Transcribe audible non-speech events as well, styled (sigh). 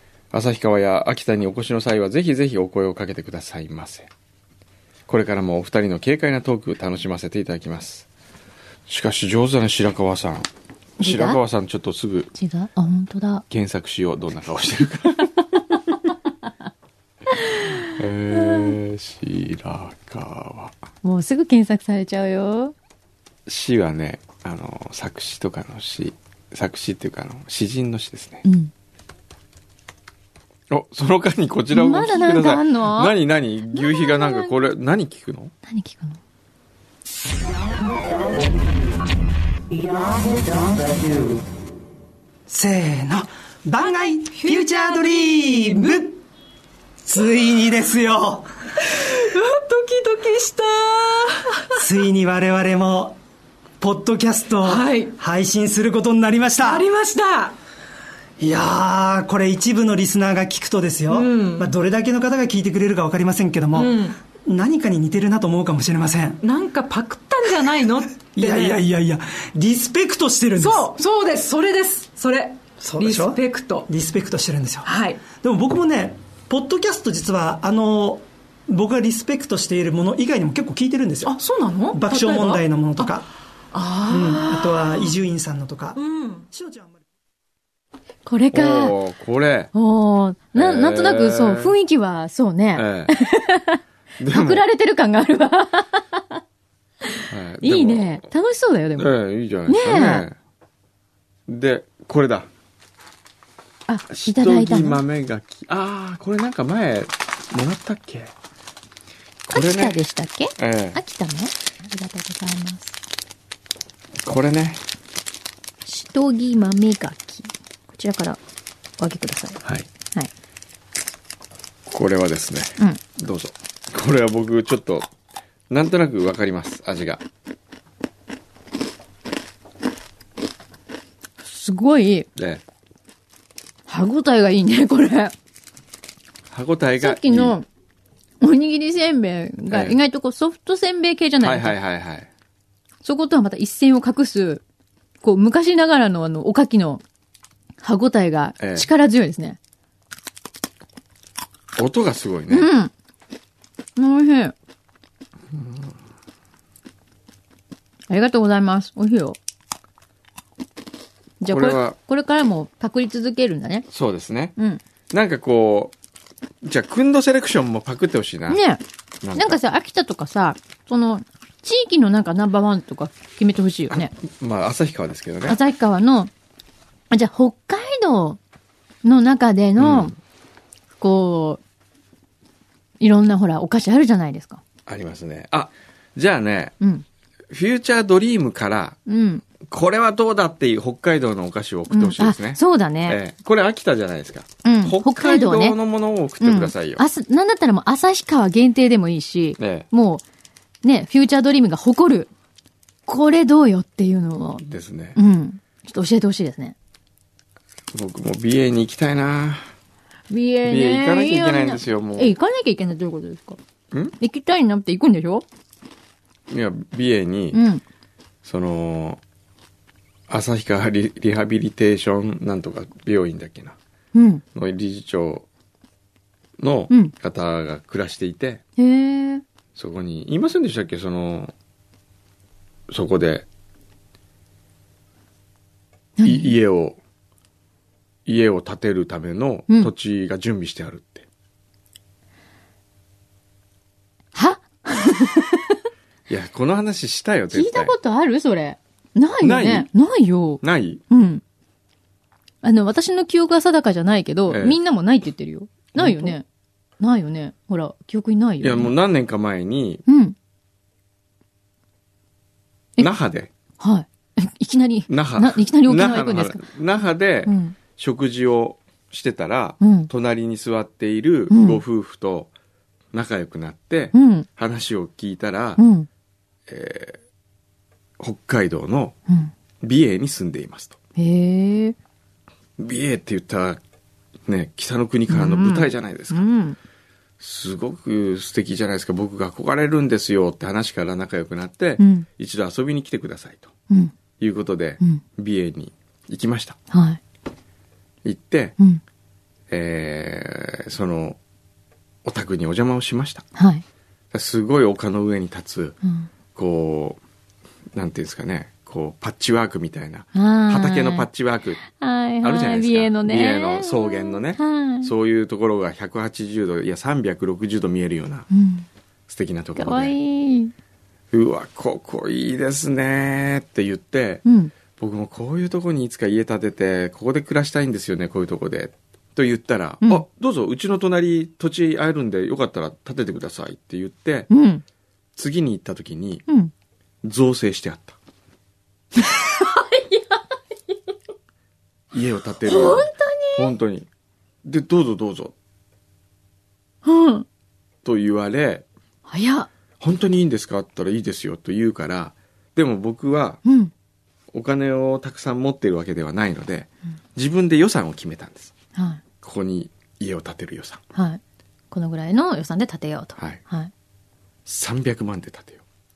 旭川や秋田にお越しの際はぜひぜひお声をかけてくださいませこれからもお二人の軽快なトーク楽しませていただきますしかし上手だね白川さんいいか白川さんちょっとすぐ違うあ、本当だ。検索しようどんな顔してるかえー、白川もうすぐ検索されちゃうよ。詩はねあの作詞とかの詩作詞っていうかあの詩人の詩ですねうん。お、その間にこちらをお聞きください。まだなんかあんの何何牛皮がなんかこれ、何聞くの何聞くのせーの番外フューチャードリームついにですようわドキドキしたついに我々もポッドキャストをはい配信することになりました、ありましたいやーこれ一部のリスナーが聞くとですよ、まあ、どれだけの方が聞いてくれるか分かりませんけども、何かに似てるなと思うかもしれませんなんかパクったんじゃないのって、ね、いやいやいやいやリスペクトしてるんですそうそうですそれですそれそうでしょリスペクトリスペクトしてるんですよはいでも僕もね、ポッドキャスト実は、あの、僕がリスペクトしているもの以外にも結構聞いてるんですよあ。そうなの爆笑問題のものとか、うんああとは伊集院さんのとかあ。うんしのちゃんはあんまりこれか。おーこれ。おーな、へーなんとなく、そう、雰囲気は、そうね。ええ。でパもク、られてる感があるわ。はい (laughs) いいね。楽しそうだよ、ででも。もええいいじゃないですかねでこれだあ、いシたトだいたギの。豆がきああこれなんか前もらったっけこれ秋田ねでしたっけええ秋田ね。ありがとうございます。これねシトギ豆ガキ。こちらからおあげください。はいはい。これはですねうん。どうぞこれは僕ちょっとなんとなくわかります味がすごい、で歯応えがいいね、これ。歯応えがいいさっきの、おにぎりせんべいがええ意外とこうソフトせんべい系じゃなはいいですか。はいはいはいそことはまた一線を隠す、こう昔ながらのあの、おかきの歯応えがええ力強いですね。音がすごいね、うん。美味しい。ありがとうございます。美味しいよ。じゃあこれ、ここれれはからもパクり続けるんだね。そうですねうん。なんかこうじゃあクンドセレクションもパクってほしいなねななんかさ、秋田とかさ、その、地域のなんかナンバーワンとか決めてほしいよね。まあ旭川ですけどね旭川の、あじゃあ北海道の中での、こう、いろんなほら、お菓子あるじゃないですか。ありますねあじゃあねうん。フューチャードリームからうん。これはどうだっていう北海道のお菓子を送ってほしいですね、うんあそうだね。ええこれ秋田じゃないですか、うん。北海道ねのものを送ってくださいよ、うんあすなんだったらもう旭川限定でもいいし、えもう、ね、フューチャードリームが誇る、これどうよっていうのをえ、ですねうん。ちょっと教えてほしいですね。僕も美瑛に行きたいな BA 美瑛行かなきゃいけないんよですよもうえ、行かなきゃいけないどういうことですかん行きたいなって行くんでしょいや美瑛に、うん。その旭川リリハビリテーションなんとか病院だっけなうん。の理事長のうん方が暮らしていて、へえ。そこに言いませんでしたっけそのそこでい家を家を建てるためのうん土地が準備してあるって、はいやこの話したよ聞絶いた対ことあるそれ。ないよね。ないよ。ないうん。あの、私の記憶は定かじゃないけど、ええみんなもないって言ってるよ。ないよね。ないよね。ほら、記憶にないいよ、やね。もう何年か前にうん。え那覇ではい。えい (laughs) きなり。那覇ないきなり沖縄行くんですか那覇の話那覇でうん。食事をしてたら、うん。隣に座っているうんご夫婦と仲良くなって、うん。話を聞いたら、うん。北海道のうん。美瑛に住んでいますとへえ。美瑛って言ったらね北の国からの舞台じゃないですうか、ん。すごく素敵じゃないですか僕が憧れるんですよって話から仲良くなって、うん。一度遊びに来てくださいとうん。いうことで、うん。美瑛に行きましたはい。行って、うん。えーそのお宅にお邪魔をしましたはい。すごい丘の上に立つうん。こうなんていうんですかねこうパッチワークみたいな畑畑のパッチワークはいはい。あるじゃないですか美瑛のね。美瑛の草原のねはい。そういうところが180度いや360度見えるようなうん。素敵なとこかろわでいい。うわここいいですねって言ってうん。僕もこういうとこにいつか家建ててここで暮らしたいんですよねこういうとこでと言ったら「うんあどうぞうちの隣土地あるんでよかったら建ててください」って言ってうん。次に行った時にうん。造成してあ (laughs) った家を建てる本当に本当にでどうぞどうぞうん。と言われ早っ。本当にいいんですかって言ったらいいですよと言うからでも僕はうん。お金をたくさん持ってるわけではないので自分で予算を決めたんですはい。ここに家を建てる予算はい。このぐらいの予算で建てようと。はいはい。 300万で建てよ